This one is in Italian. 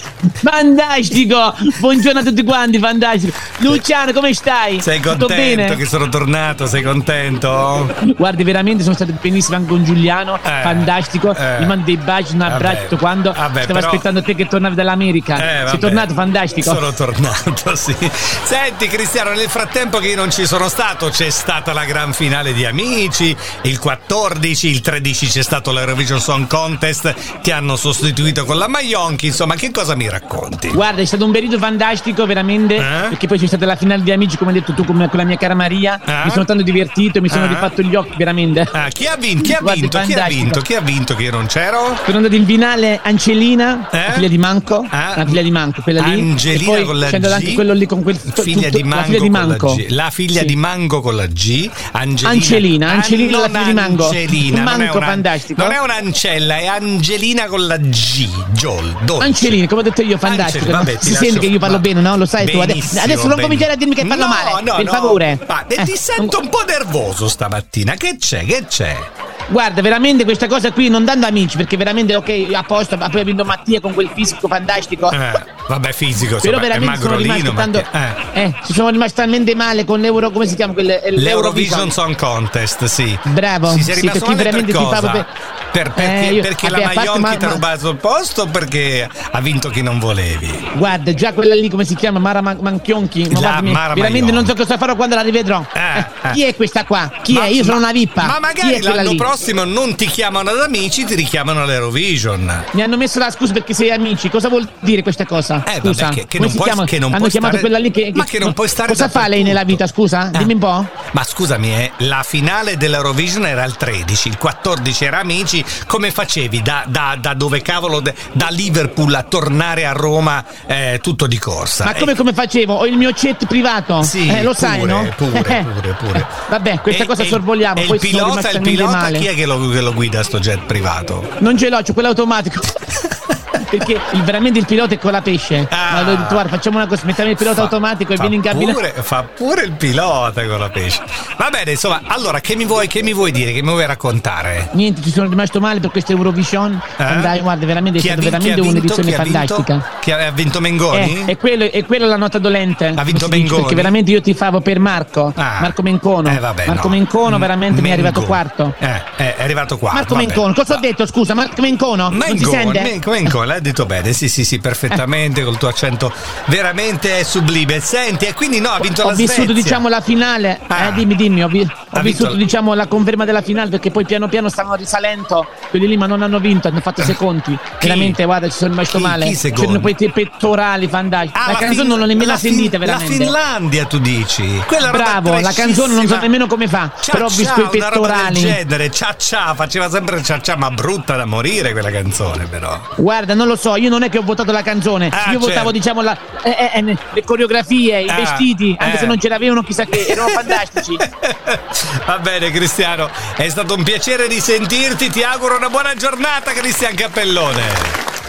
Fantastico! Buongiorno a tutti quanti, fantastico. Luciano, come stai? Sei Tutto contento bene? che sono tornato? Sei contento? Eh, Guardi, veramente sono stato benissimo anche con Giuliano, fantastico. eh. Mi mando dei baci, un abbraccio, Vabbè. tutto quanto. Vabbè, Stavo però- aspettando te che tornavi dall'America. Eh, vabbè. Sei tornato, fantastico. Sono tornato, sì. Senti, Cristiano, nel frattempo che io non ci sono stato, c'è stata la gran finale di Amici, il 14, il 13 c'è stato l'Eurovision Song Contest, ti hanno sostituito con la Maionchi, insomma, che cosa mi racconti? Guarda, è stato un periodo fantastico, veramente. Eh? Perché poi c'è stata la finale di Amici, come hai detto tu, con, con la mia cara Maria. Eh? Mi sono tanto divertito, mi sono Eh? rifatto gli occhi, veramente. Ah, chi ha vinto? Chi ha Guardi, vinto? Chi ha fantastico. vinto? Chi ha vinto che io non c'ero? Sono andati in finale Angelina, Eh? la figlia di Manco, Ah. la figlia di Manco, quella lì. Angelina e poi con la c'è andato anche G. quello lì con quel to- figlia tutto- di la mango. figlia di con la Manco. G. La figlia Sì. di mango con la G. Angelina. Angelina, Angelina, Ah, la non figlia di mango. Angelina, non è Manco una- fantastico. Non è un'ancella, è Angelina con la G. Giol, dolce. Angelina, come ho detto io, fantastico. Angelina, vabbè, ti si lascio- sente che io parlo ma- bene, no? Lo sai tu. Adesso, Benissimo, adesso non benissimo. cominciare a dirmi che parlo No, male. no, per no. favore. Ma, eh, Eh, ti sento un po' nervoso stamattina. Che c'è? Che c'è? Guarda, veramente questa cosa qui, non dando amici, perché veramente, ok, a posto, ma poi ha vinto Mattia con quel fisico fantastico. Eh, vabbè, fisico, Oh. Però insomma, è veramente sono rimasto magrolino. ma tanto, che- eh. eh, ci sono rimasto talmente male con l'euro, come si chiama? quel- L'Eurovision Song Contest, sì. Bravo, Sì, sei sì, rimasto male perché per veramente ti fa cosa? proprio- Per- perché Eh, io- perché vabbè, la a parte, Maionchi ma- ti ha ma- rubato il posto o perché ha vinto chi non volevi? Guarda, già quella lì come si chiama? Mara Man- Manchionchi? La Ma guarda, mi- Mara veramente Maionchi. non so cosa farò quando la rivedrò. Eh, eh. Chi è questa qua? Chi Ma- è? Io sono ma- una vippa. Ma Chi magari è quella l'anno lì? prossimo non ti chiamano ad amici, ti richiamano all'Eurovision. Mi hanno messo la scusa perché sei amici. Cosa vuol dire questa cosa? Eh, scusa, vabbè, che- che Come non si puoi- chiama? che non Hanno puoi chiamato stare- quella lì che, ma che non puoi stare Cosa fa lei dappertutto. nella vita, scusa? Ah. Dimmi un po'. Ma scusami, eh, la finale dell'Eurovision era il 13, il 14 era Amici. Come facevi da, da- da dove cavolo, de- da Liverpool a tornare a Roma eh, tutto di corsa? Ma Eh, come, come facevo? Ho il mio chat privato. Sì, eh, lo pure, sai, no? pure, Eh, pure, pure. Vabbè, questa E- cosa e- sorvogliamo. e poi il sono pilota, rimasta il mille pilota male. chi è che lo, che lo guida sto jet privato? Non ce l'ho, c'ho quello automatico. Perché il- veramente il pilota è con la pesce. Ah. Ma l'ho detto, guarda, facciamo una cosa, mettiamo il pilota Fa- automatico e fa vieni in cabina. Pure, fa pure il pilota con la pesce. Va bene, insomma, allora che mi vuoi, che mi vuoi dire, che mi vuoi raccontare? Niente, ci sono rimasto male per questa Eurovision. Eh? Andai, guarda, veramente è Chi ha vin- stata chi ha veramente vinto? un'edizione Chi ha vinto? fantastica. Chi ha, ha vinto Mengoni? Eh, e, quello, e quella è la nota dolente. Ha vinto come si dice, Mengoni? Perché veramente io ti favo per Marco. Ah. Marco Mencono. Eh, vabbè, Marco no. Mencono veramente mi è arrivato Mengoni. quarto. Eh, eh, è arrivato quarto. Marco vabbè. Mencono, cosa ho detto? Scusa, Marco Mencono? non si Mengoni, sente? Eh. Men- Mengoni, l'hai detto bene, sì sì sì, perfettamente, col tuo accento veramente sublime. Senti, e quindi no, ha vinto ho la vissuto Svezia. diciamo la finale Ah. eh, dimmi dimmi ho, vi- ho Ha vinto vissuto la- diciamo la conferma della finale perché poi piano piano stanno risalendo quelli lì ma non hanno vinto hanno fatto secondi veramente guarda ci sono rimasto Chi? male Chi secondi? c'erano quei te- pettorali fantastici Ah, la canzone Fin- non l'ho nemmeno la Fin- sentita veramente La Finlandia, tu dici? Quella roba bravo la canzone non so trashissima. nemmeno come fa Cia però ho visto cia, i una roba del pettorali genere, cia cia, faceva sempre cia cia, ma brutta da morire quella canzone però. Guarda, non lo so, io non è che ho votato la canzone, Ah, io certo. votavo diciamo la- eh, eh, eh, le coreografie, i Ah, vestiti, anche eh. se non ce l'avevano chissà che, erano fantastici. Va bene Cristiano, è stato un piacere risentirti, ti auguro una buona giornata Cristian Cappellone.